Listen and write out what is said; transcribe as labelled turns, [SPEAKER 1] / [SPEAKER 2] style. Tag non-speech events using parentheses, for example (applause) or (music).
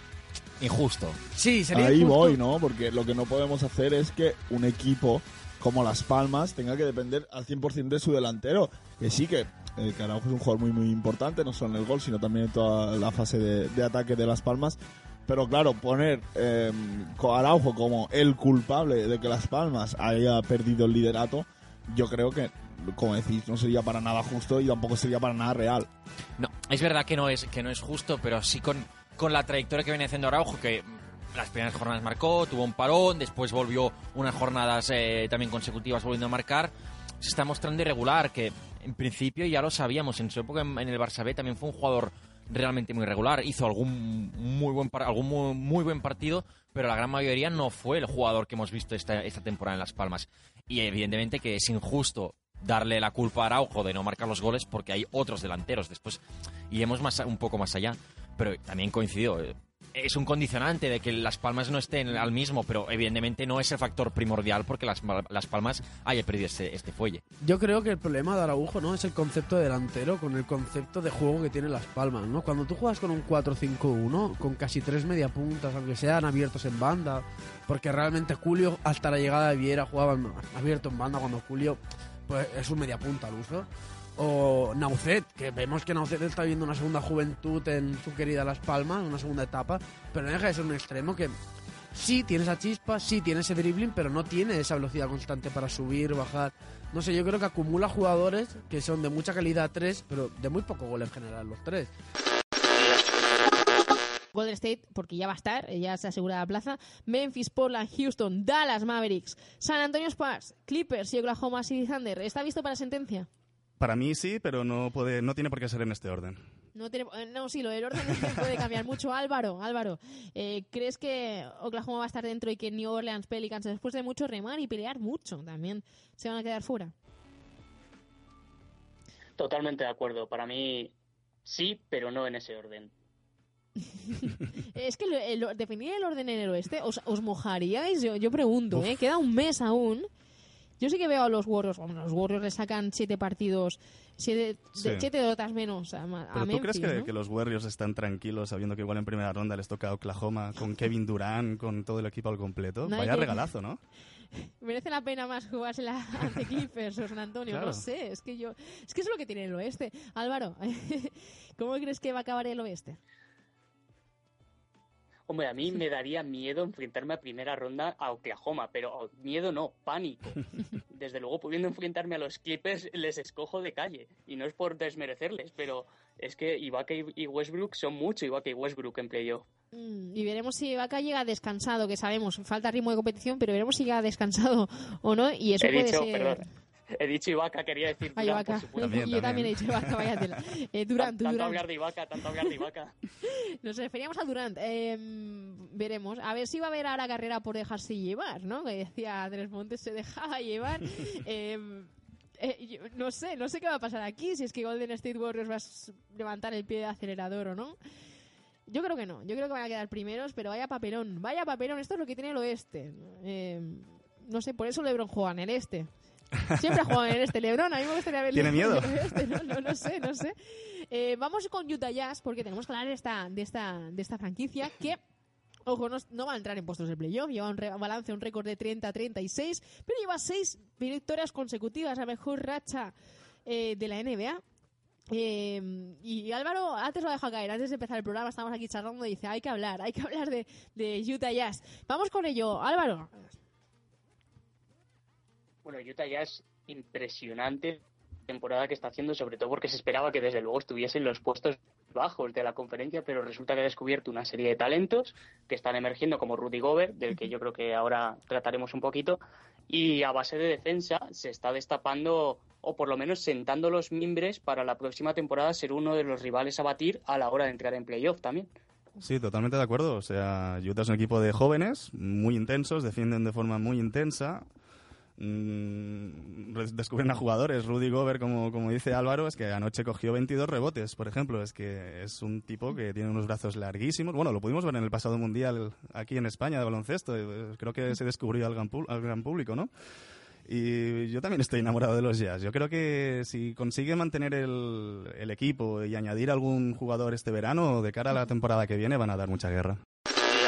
[SPEAKER 1] Injusto.
[SPEAKER 2] Sí, sería
[SPEAKER 3] Ahí
[SPEAKER 2] injusto.
[SPEAKER 3] voy, ¿no? Porque lo que no podemos hacer es que un equipo como Las Palmas tenga que depender al 100% de su delantero. Que sí, que eh, que Araujo es un jugador muy, muy importante, no solo en el gol, sino también en toda la fase de, de ataque de Las Palmas. Pero claro, poner eh, a Araujo como el culpable de que Las Palmas haya perdido el liderato, yo creo que, como decís, no sería para nada justo y tampoco sería para nada real.
[SPEAKER 1] No, es verdad que no es, que no es justo, pero sí con, con la trayectoria que viene haciendo Araujo, que las primeras jornadas marcó, tuvo un parón, después volvió unas jornadas eh, también consecutivas volviendo a marcar, se está mostrando irregular, que en principio ya lo sabíamos, en su época en, el Barça B también fue un jugador realmente muy regular, hizo algún muy buen algún muy, muy buen partido, pero la gran mayoría no fue el jugador que hemos visto esta, esta temporada en Las Palmas. Y evidentemente que es injusto darle la culpa a Araujo de no marcar los goles porque hay otros delanteros después. Iremos más un poco más allá pero también coincidió eh, es un condicionante de que las palmas no estén al mismo pero evidentemente no es el factor primordial porque las, las palmas haya perdido este, este fuelle
[SPEAKER 2] Yo creo que el problema de Araujo no es el concepto de delantero con el concepto de juego que tiene Las Palmas, ¿no? Cuando tú juegas con un 4-5-1, con casi tres media puntas, aunque sean abiertos en banda, porque realmente Julio hasta la llegada de Viera jugaba abierto en banda cuando Julio pues es un media punta al uso. O Naucet, que vemos que Naucet está viviendo una segunda juventud en su querida Las Palmas, una segunda etapa, pero no deja de ser un extremo que sí tiene esa chispa, sí tiene ese dribbling, pero no tiene esa velocidad constante para subir, bajar. No sé, yo creo que acumula jugadores que son de mucha calidad tres, pero de muy poco gol en general los tres.
[SPEAKER 4] Golden State, porque ya va a estar, ya se asegura la plaza. Memphis, Portland, Houston, Dallas Mavericks, San Antonio Spurs, Clippers y Oklahoma City Thunder. ¿Está visto para sentencia?
[SPEAKER 5] Para mí sí, pero no, puede, no tiene por qué ser en este orden.
[SPEAKER 4] No, tiene- eh, no, sí, lo del orden puede cambiar mucho. Álvaro, Álvaro, eh, ¿crees que Oklahoma va a estar dentro y que New Orleans Pelicans, después de mucho remar y pelear mucho, también se van a quedar fuera?
[SPEAKER 6] Totalmente de acuerdo. Para mí sí, pero no en ese orden. (laughs)
[SPEAKER 4] Es que el- el- definir el orden en el oeste, ¿os, os mojaríais? Yo, yo pregunto, ¿eh? Queda un mes aún. Yo sí que veo a los Warriors, bueno, los Warriors le sacan siete partidos, siete,
[SPEAKER 5] Sí.
[SPEAKER 4] de- siete derrotas menos a, a
[SPEAKER 5] ¿Pero tú crees que,
[SPEAKER 4] ¿no?
[SPEAKER 5] que los Warriors están tranquilos sabiendo que igual en primera ronda les toca Oklahoma con (laughs) Kevin Durant, con todo el equipo al completo? Vaya regalazo, ¿no? (laughs)
[SPEAKER 4] merece la pena más jugársela ante (laughs) Clippers o San Antonio,
[SPEAKER 5] Claro.
[SPEAKER 4] no sé, es que yo es que es lo que tiene el oeste. Álvaro, ¿cómo crees que va a acabar el oeste?
[SPEAKER 6] Hombre, a mí (laughs) me daría miedo enfrentarme a primera ronda a Oklahoma, pero miedo no, pánico. (laughs) Desde luego, pudiendo enfrentarme a los Clippers, les escojo de calle. Y no es por desmerecerles, pero es que Ibaka y y Westbrook son mucho Ibaka y Westbrook en playoff.
[SPEAKER 4] Mm, Y veremos si Ibaka llega descansado, que sabemos, falta ritmo de competición, pero veremos si llega descansado o no, y eso
[SPEAKER 6] He
[SPEAKER 4] puede
[SPEAKER 6] dicho,
[SPEAKER 4] ser...
[SPEAKER 6] perdón, (laughs) he dicho Ibaka, quería decir
[SPEAKER 4] Ay, Ibaka.
[SPEAKER 6] por supuesto.
[SPEAKER 5] También,
[SPEAKER 4] Yo también
[SPEAKER 5] también.
[SPEAKER 4] he dicho Ibaka, vaya tela. (laughs) Eh, Durant,
[SPEAKER 6] tanto
[SPEAKER 4] Durant.
[SPEAKER 6] hablar de Ibaka, tanto hablar de Ibaka. (laughs)
[SPEAKER 4] Nos referíamos a Durant. Eh, veremos. A ver si va a haber ahora carrera por dejarse llevar, ¿no? Que decía Tres Montes se dejaba llevar. Eh, eh, yo no sé, no sé qué va a pasar aquí. Si es que Golden State Warriors va a levantar el pie de acelerador o no. Yo creo que no. Yo creo que van a quedar primeros, pero vaya papelón. Vaya papelón. Esto es lo que tiene el oeste. Eh, no sé, por eso LeBron juega en el este. Siempre ha jugado en este. LeBron, a mí me gustaría verlo
[SPEAKER 5] ¿Tiene miedo?
[SPEAKER 4] oeste. No, no, no sé, no sé. Eh, vamos con Utah Jazz porque tenemos que hablar de esta, de esta, de esta franquicia que, ojo, no, no va a entrar en puestos de playoff. Lleva un balance, un récord de 30-36, pero lleva seis victorias consecutivas, la mejor racha eh, de la NBA. Eh, y Álvaro, antes lo dejo caer, antes de empezar el programa, estamos aquí charlando y dice, hay que hablar, hay que hablar de, de Utah Jazz. Vamos con ello, Álvaro.
[SPEAKER 6] Bueno, Utah ya es impresionante temporada que está haciendo, sobre todo porque se esperaba que desde luego estuviesen los puestos bajos de la conferencia, pero resulta que ha descubierto una serie de talentos que están emergiendo como Rudy Gobert, del que yo creo que ahora trataremos un poquito, y a base de defensa se está destapando o por lo menos sentando los mimbres para la próxima temporada ser uno de los rivales a batir a la hora de entrar en playoff también.
[SPEAKER 5] Sí, totalmente de acuerdo. O sea, Utah es un equipo de jóvenes, muy intensos, defienden de forma muy intensa. Mm, descubren a jugadores. Rudy Gobert, como, como dice Álvaro, es que anoche cogió 22 rebotes, por ejemplo. Es que es un tipo que tiene unos brazos larguísimos. Bueno, lo pudimos ver en el pasado mundial aquí en España de baloncesto. Eh, Creo que se descubrió al gran, al gran público, ¿no? Y yo también estoy enamorado de los Jazz. Yo creo que si consigue mantener el, el equipo y añadir algún jugador este verano, de cara a la temporada que viene, van a dar mucha guerra.